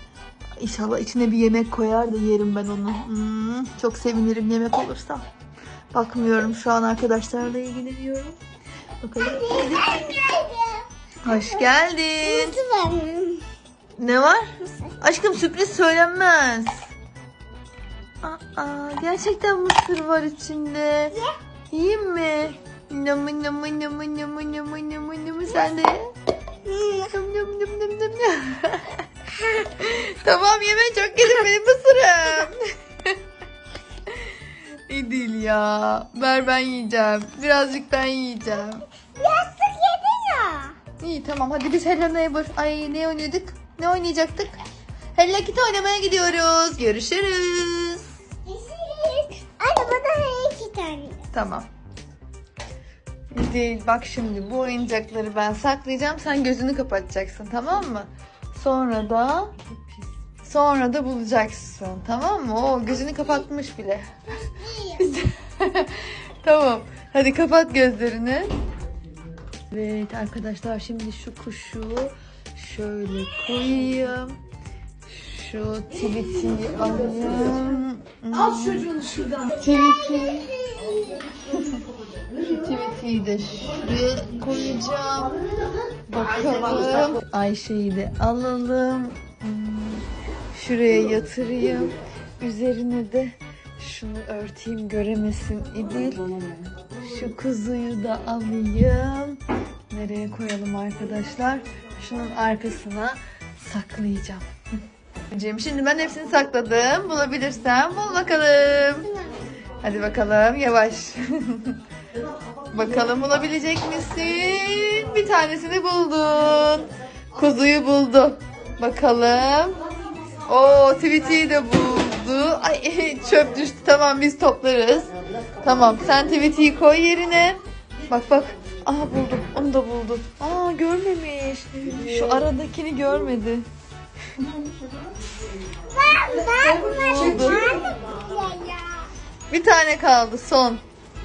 İnşallah içine bir yemek koyar da yerim ben onu. Hmm, çok sevinirim yemek olursa. Bakmıyorum şu an arkadaşlarla ilgileniyorum. Bakalım. Hoş geldin. Ne var? Aşkım sürpriz söylenmez. Aa, gerçekten mısır var içinde. Yiyeyim mi? Namı namı namı namı namı namı namı sen de ye. Nam nam nam nam nam nam. tamam yeme çok yedim benim mısırım. İdil ya. Ver ben yiyeceğim. Birazcık ben yiyeceğim. Yastık yedin ya. İyi tamam hadi biz Hello Neighbor. Ay ne oynadık? Ne oynayacaktık? Hello Kitty oynamaya gidiyoruz. Görüşürüz. Tamam. Değil bak şimdi bu oyuncakları ben saklayacağım. Sen gözünü kapatacaksın tamam mı? Sonra da sonra da bulacaksın tamam mı? O gözünü kapatmış bile. tamam. Hadi kapat gözlerini. Evet arkadaşlar şimdi şu kuşu şöyle koyayım. Şu tweet'i alayım. Al çocuğunu şuradan. Tweet'i tweet'i de şuraya koyacağım. Bakalım. Ayşe'yi de alalım. Şuraya yatırayım. Üzerine de şunu örteyim göremesin İdil. Şu kuzuyu da alayım. Nereye koyalım arkadaşlar? Şunun arkasına saklayacağım. Cem, Şimdi ben hepsini sakladım. Bulabilirsem bul bakalım. Hadi bakalım yavaş. bakalım bulabilecek misin? Bir tanesini buldun. Kuzuyu buldu. Bakalım. O Tweety'yi de buldu. Ay çöp düştü. Tamam biz toplarız. Tamam sen Tweety'yi koy yerine. Bak bak. Aa buldum. Onu da buldu. Aa görmemiş. Şu aradakini görmedi. Buldu. Bir tane kaldı son.